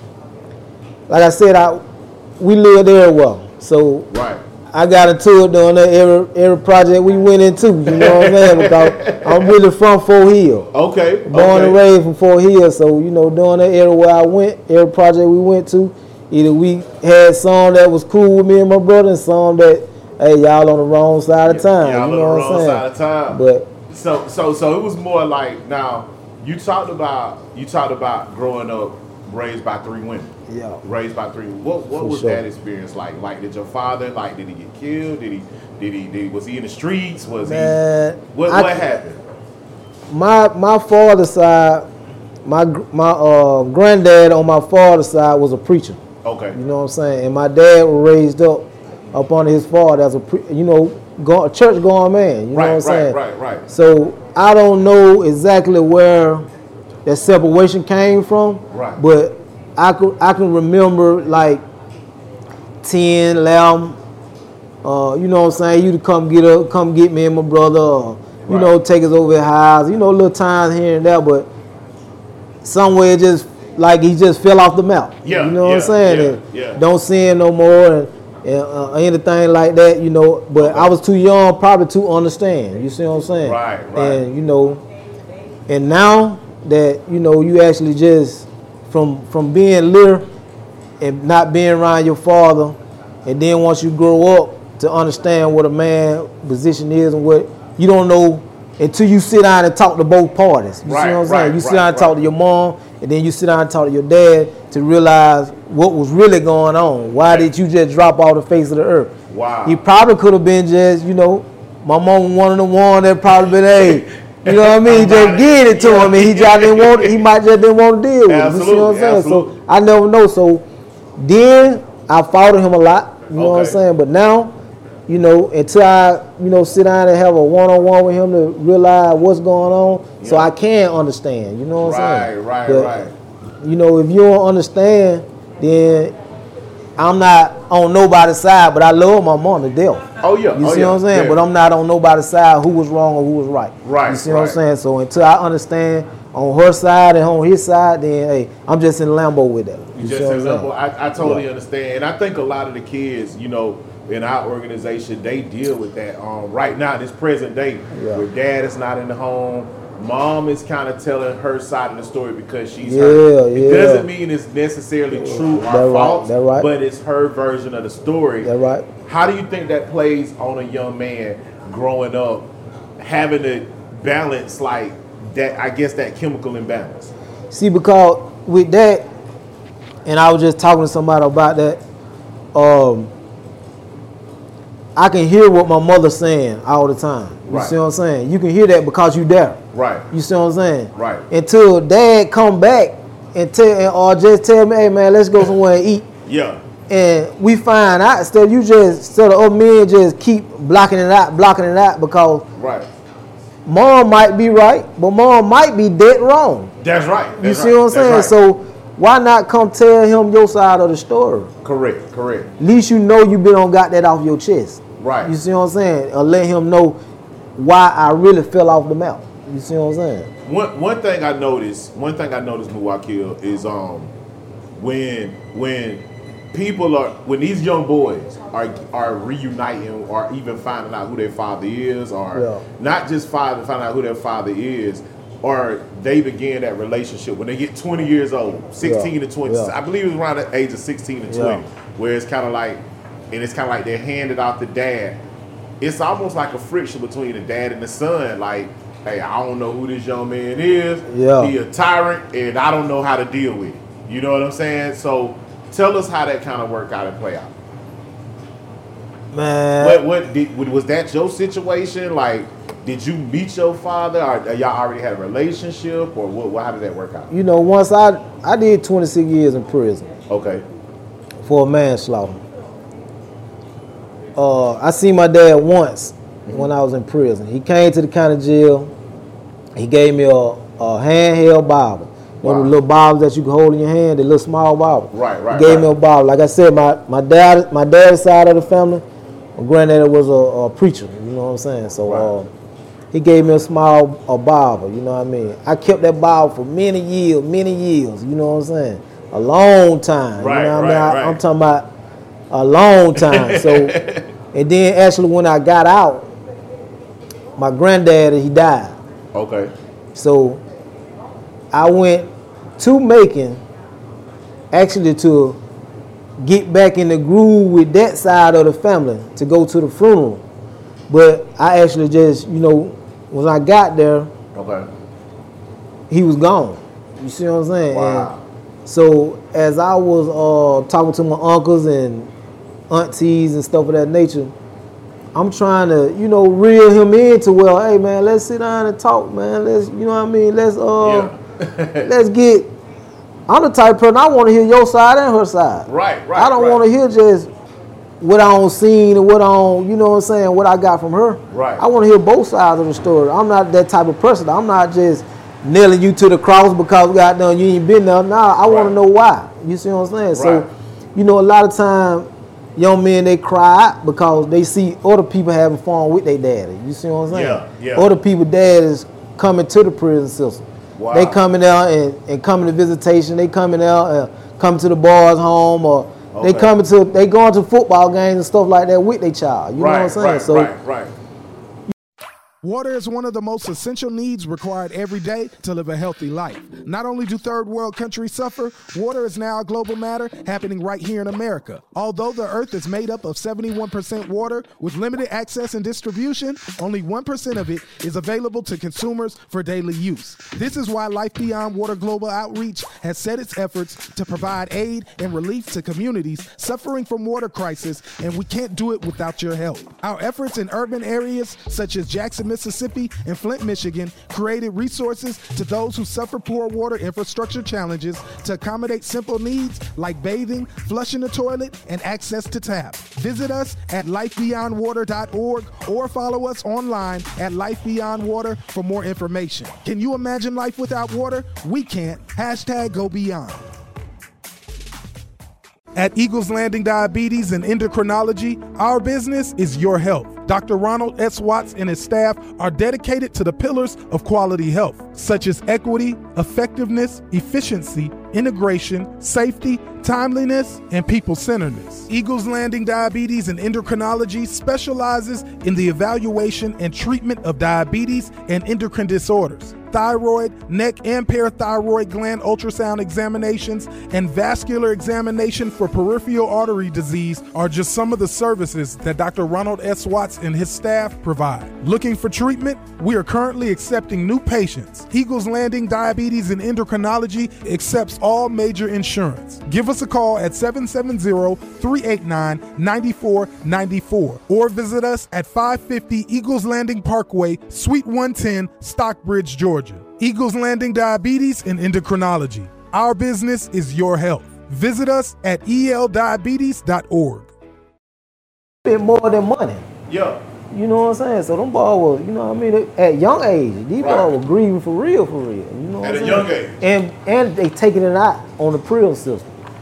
like I said, I we lived there well, so right. I got into it during that every every project we went into. You know what I'm saying? Because I'm really from Fort Hill. Okay, Born okay. and raised from Fort Hill, so you know, during that era where I went, every project we went to, either we had some that was cool with me and my brother, and some that, hey, y'all on the wrong side of time. Y'all you on the know wrong what I'm side saying? of time. But So so so it was more like now you talked about you talked about growing up raised by three women. Yeah. Raised by three. What what For was sure. that experience like? Like did your father like did he get killed? Did he did he, did he was he in the streets? Was man, he what I- what happened? My my father's side, my gr- my uh, granddad on my father's side was a preacher. Okay. You know what I'm saying? And my dad was raised up up under his father as a pre, you know go, a church going man. You right, know what I'm right, saying? right, right. So I don't know exactly where that separation came from. Right. But I could I can remember like 10, 11, uh, you know what I'm saying? You to come get up, come get me and my brother, or, you Right. know, take us over to the house, you know, little times here and there, but somewhere it just like he just fell off the map. Yeah, you know what yeah, I'm saying? yeah, And yeah. Don't see him no more and, and uh, anything like that, you know. But I was too young, probably to understand. You see what I'm saying? Right, right. And you know, and now that you know, you actually just from from being little and not being around your father, and then once you grow up to understand what a man position is and what you don't know until you sit down and talk to both parties. You see Right, what I'm saying? right, you sit right, down and talk right. to your mom, and then you sit down and talk to your dad to realize what was really going on. Why Right. did you just drop off the face of the earth? Wow. You probably could have been just, you know, my mom one of the one that probably been, hey, you know what I mean? I'm Just outta get it to him, and he just didn't want. He might just didn't want to deal with it. You see what Absolutely, I'm saying? absolutely. So I never know. So then I followed him a lot. You know what I'm Okay. saying? But now, you know, until I, you know, sit down and have a one-on-one with him to realize what's going on, so Yeah. I can understand. You know what I'm saying? Right, right, But, right. You know, if you don't understand, then I'm not on nobody's side. But I love my mom to death. Oh yeah. You oh, see yeah. what I'm saying? yeah. But I'm not on nobody's side who was wrong or who was right. Right, You see what right. I'm saying? So until I understand on her side and on his side, then hey, I'm just in Lambo with that. You just see what I'm said, saying? "Well, I, I totally understand, and I think a lot of the kids, you know, in our organization, they deal with that um, right now, this present day, Yeah. where dad is not in the home, mom is kind of telling her side of the story because she's Yeah, hurt. It yeah. doesn't mean it's necessarily true or That right, false, that right. but it's her version of the story. That right? How do you think that plays on a young man growing up, having to balance like that? I guess that chemical imbalance. See, because with that, and I was just talking to somebody about that. Um, I can hear what my mother's saying all the time. You Right. see what I'm saying? You can hear that because you there. Right. You see what I'm saying? Right. Until dad come back and tell or just tell me, hey man, let's go somewhere and eat. Yeah. And we find out instead you just instead of other men just keep blocking it out, blocking it out because Right. mom might be right, but mom might be dead wrong. That's right. You That's see right. what I'm saying? That's right. So why not come tell him your side of the story? correct, correct. At least you know you been on got that off your chest. Right. You see what I'm saying? Or let him know why I really fell off the map. You see what I'm saying? One one thing I noticed, one thing I noticed, Muwakil, is um when when people are when these young boys are are reuniting or even finding out who their father is or Yeah. not just father finding out who their father is or they begin that relationship when they get 20 years old 16 Yeah. to 20 Yeah. i believe it was around the age of 16 to 20 Yeah. where it's kind of like and it's kind of like they're handed off to dad it's almost like a friction between the dad and the son like hey i don't know who this young man is Yeah. he a tyrant and i don't know how to deal with it you know what i'm saying so tell us how that kind of worked out and play out Man. what what did what- was that your situation like did you meet your father or y'all already had a relationship or what, what how did that work out You know, once I I did 26 years in prison okay for manslaughter. Uh, I seen my dad once when I was in prison. He came to the county jail. He gave me a, a handheld Bible. One of Wow. the little Bibles that you can hold in your hand, the little small Bible. Right, right, He gave right. me a Bible. Like I said, my, my dad my dad's side of the family, my granddad was a, a preacher, you know what I'm saying? So Right. uh, he gave me a small a Bible, you know what I mean? I kept that Bible for many years, many years, you know what I'm saying? A long time. Right, you know what I right, mean? I, right. I'm talking about a long time. So and then actually when I got out, my granddad he died. okay So I went to Macon actually to get back in the groove with that side of the family to go to the funeral. But I actually just, you know, when I got there, okay he was gone. You see what I'm saying? Wow. And so as I was uh, talking to my uncles and aunties and stuff of that nature, I'm trying to, you know, reel him into well, hey man, let's sit down and talk, man. Let's, you know what I mean? Let's uh, yeah let's get. I'm the type of person I want to hear your side and her side. right right I don't right. want to hear just what I don't seen and what I don't, you know what I'm saying, what I got from her. Right. I want to hear both sides of the story. I'm not that type of person. I'm not just nailing you to the cross because God done you ain't been there. Nah, I want Right. to know why. You see what I'm saying? Right. So, you know, a lot of time young men they cry out because they see other people having fun with their daddy. You see what I'm saying? Yeah, yeah. Other people dad is coming to the prison system. Wow. They coming out and, and coming to visitation. They coming out and come to the bars home or Okay. they coming to they going to football games and stuff like that with their child. You right, know what I'm saying? so right right right Water is one of the most essential needs required every day to live a healthy life. Not only do third world countries suffer, water is now a global matter happening right here in America. Although the earth is made up of 71% water with limited access and distribution, only 1% of it is available to consumers for daily use. This is why Life Beyond Water Global Outreach has set its efforts to provide aid and relief to communities suffering from water crisis, and we can't do it without your help. Our efforts in urban areas such as Jackson, Mississippi, and Flint, Michigan, created resources to those who suffer poor water infrastructure challenges to accommodate simple needs like bathing, flushing the toilet, and access to tap. Visit us at lifebeyondwater.org or follow us online at Life Beyond Water for more information. Can you imagine life without water? We can't. Hashtag go beyond. At Eagles Landing Diabetes and Endocrinology, our business is your health. Dr. Ronald S. Watts and his staff are dedicated to the pillars of quality health, such as equity, effectiveness, efficiency, integration, safety, timeliness, and people centeredness. Eagles Landing Diabetes and Endocrinology specializes in the evaluation and treatment of diabetes and endocrine disorders thyroid, neck and parathyroid gland ultrasound examinations, and vascular examination for peripheral artery disease are just some of the services that Dr. Ronald S. Watts and his staff provide. Looking for treatment? We are currently accepting new patients. Eagles Landing Diabetes and Endocrinology accepts all major insurance. Give us a call at 770-389-9494 or visit us at 550 Eagles Landing Parkway, Suite 110, Stockbridge, Georgia. Eagles Landing Diabetes and Endocrinology. Our business is your health. Visit us at E eldiabetes.org. bit more than money. yeah You know what I'm saying? So them boys were, you know what I mean? They- At young age, these Right. boys were grieving for real, for real. You know what At I'm a saying? young age. And and they taking it out on the prison system.